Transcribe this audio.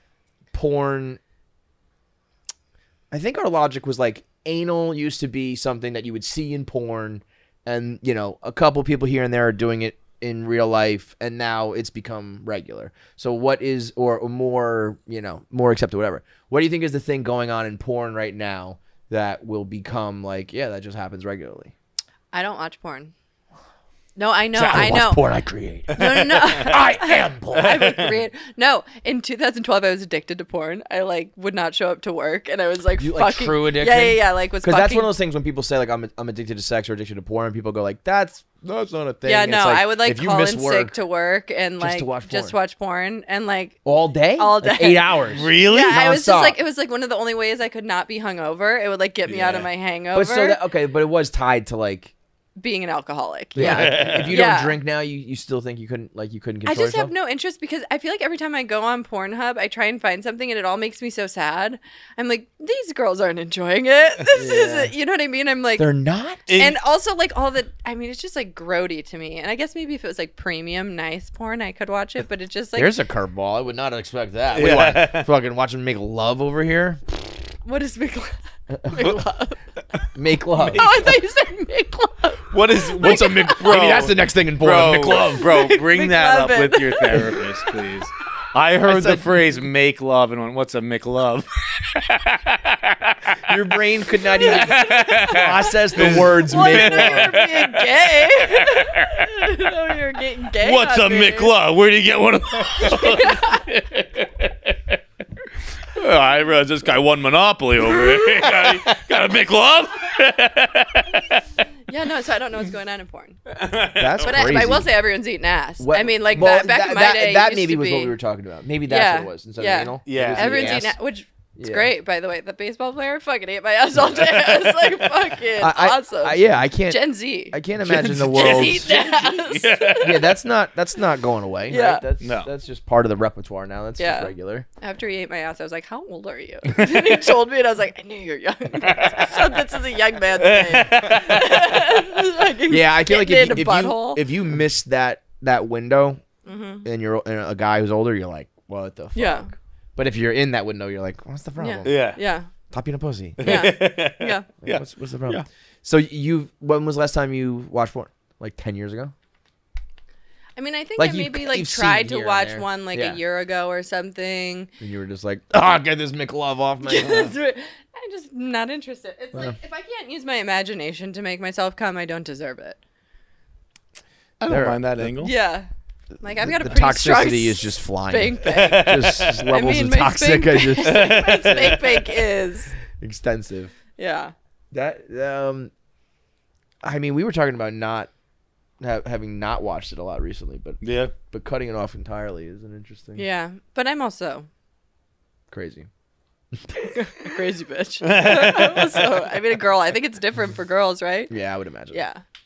porn I think our logic was like anal used to be something that you would see in porn and you know a couple people here and there are doing it in real life and now it's become regular. So what is or, or more, you know, more accepted whatever. What do you think is the thing going on in porn right now that will become like yeah, that just happens regularly? I don't watch porn. No, I know, So I know. porn I create. No, no, no. I am porn. I would create. No, in 2012, I was addicted to porn. I like would not show up to work, and I was like You, like, true addiction? yeah, yeah. yeah. Like was Because that's one of those things when people say like I'm I'm addicted to sex or addicted to porn, and people go like that's that's not a thing. yeah, It's no, like, I would like if you call miss in work sick to work and just like to watch just watch porn and like all day, all Like, day. eight hours. Really? yeah, I was just like it was like one of the only ways I could not be hungover. It would like get me out of my hangover. But so that, okay, but it was tied to like being an alcoholic. yeah. Yeah. if you Yeah. don't drink now, you, you still think you couldn't like you couldn't I just yourself. have no interest because I feel like every time I go on Pornhub, I try and find something and it all makes me so sad. I'm like, these girls aren't enjoying it. This Yeah. is, you know what I mean? I'm like, They're not. and also like all the, I mean, it's just like grody to me. And I guess maybe if it was like premium, nice porn, I could watch it. But it just like, There's a curveball. I would not expect that. Yeah. We want fucking watch them make love over here. what is make love? Make love? Make love. Oh, I thought you said make love. what is what's a Mc, bro? Maybe that's the next thing in porn. bro, Make love. bro, bring that up McLovin. with your therapist, please. I heard the said- phrase "make love" and went, "What's a McLove?" Your brain could not even process the words Well, I make didn't know you love. were being gay. I didn't know you were getting gay. What's a on me. McLove? Where do you get one of those? Oh, I realize this guy won Monopoly over here. got, got a love. Yeah, no, so I don't know what's going on in porn. That's But I, crazy. but I will say everyone's eating ass. What- I mean, like well, back, back that, in my that, day, that used maybe to was what we were talking about. Maybe that's Yeah, what it was instead yeah. of anal. Yeah. It was the Everyone's ass. eating ass, which is Yeah. great, by the way. The baseball player fucking ate my ass all day. It's like fucking I, I, awesome. I, yeah, I can't. Gen Z. I can't imagine the world. Eating ass. yeah, that's not that's not going away. Yeah. right? that's No. that's just part of the repertoire now. That's Yeah. just regular. After he ate my ass, I was like, "How old are you?" and he told me, and I was like, "I knew you're young." so this is a young man's name. Yeah, I feel like if, you, into if you if you miss that that window Mhm. and you're and a guy who's older, you're like, what the fuck? Yeah. But if you're in that window, you're like, what's the problem? Yeah. Yeah, Stop being a pussy. yeah, yeah. Like, Yeah. What's, what's the problem? Yeah. So you, when was the last time you watched porn? Like ten years ago? I mean, I think Like I maybe like you've tried to watch there. one like Yeah. a year ago or something. And you were just like, ah, get this McLove off my. I'm just not interested. It's like if I can't use my imagination to make myself come, I don't deserve it. I don't There- mind that angle. Yeah, like I've got a the pretty strong toxicity is just flying. spank bank. just, just levels mean, of my toxic. spank I just my spank bank is extensive. yeah. That um, I mean, we were talking about not ha- having not watched it a lot recently, but Yeah. but cutting it off entirely is an interesting, Yeah, but I'm also crazy. crazy bitch. I'm also, I mean, a girl. I think it's different for girls, right? Yeah, I would imagine. Yeah.